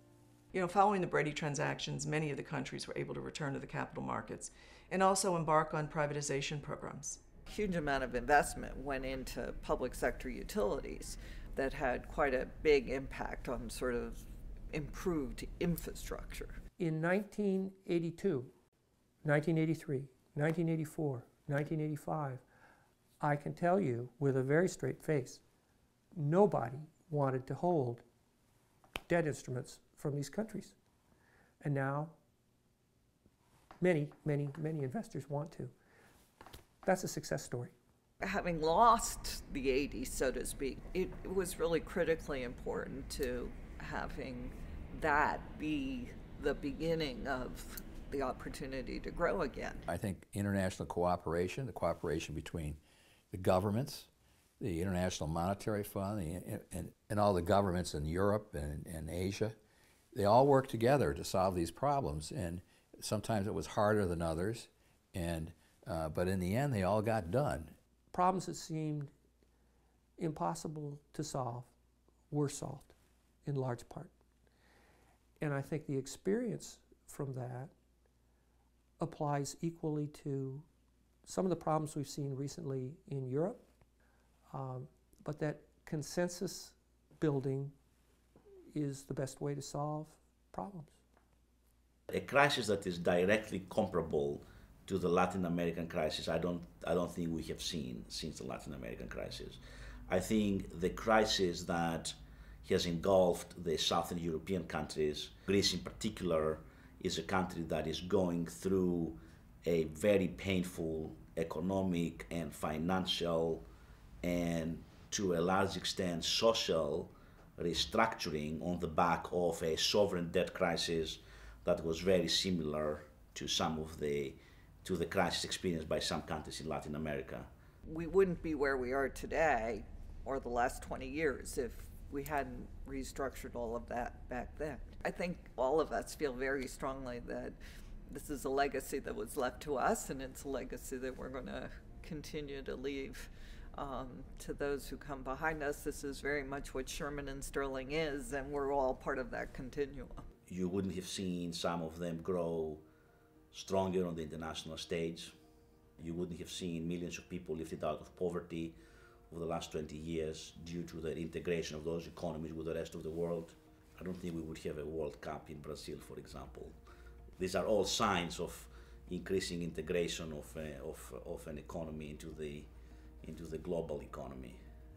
You know, following the Brady transactions, many of the countries were able to return to the capital markets and also embark on privatization programs. A Huge amount of investment went into public sector utilities that had quite a big impact on sort of improved infrastructure. In 1982, 1983, 1984, 1985, I can tell you with a very straight face, nobody wanted to hold debt instruments from these countries. And now, many, many, many investors want to. That's a success story. Having lost the 80s, so to speak, it, it was really critically important to having that be the beginning of the opportunity to grow again. I think international cooperation, the cooperation between the governments, the International Monetary Fund, the, and, and all the governments in Europe and, and Asia, they all work together to solve these problems. And sometimes it was harder than others, and, uh, but in the end, they all got done. Problems that seemed impossible to solve were solved in large part. And I think the experience from that applies equally to some of the problems we've seen recently in Europe, um, but that consensus building is the best way to solve problems. A crisis that is directly comparable to the Latin American crisis, I don't, I don't think we have seen since the Latin American crisis. I think the crisis that has engulfed the Southern European countries. Greece, in particular, is a country that is going through a very painful economic and financial and to a large extent social restructuring on the back of a sovereign debt crisis that was very similar to some of the to the crisis experienced by some countries in Latin America. We wouldn't be where we are today or the last 20 years if we hadn't restructured all of that back then. I think all of us feel very strongly that this is a legacy that was left to us, and it's a legacy that we're going to continue to leave um, to those who come behind us. This is very much what Shearman and Sterling is, and we're all part of that continuum. You wouldn't have seen some of them grow stronger on the international stage. You wouldn't have seen millions of people lifted out of poverty over the last 20 years due to the integration of those economies with the rest of the world. I don't think we would have a World Cup in Brazil, for example. These are all signs of increasing integration of, uh, of, of an economy into the, into the global economy.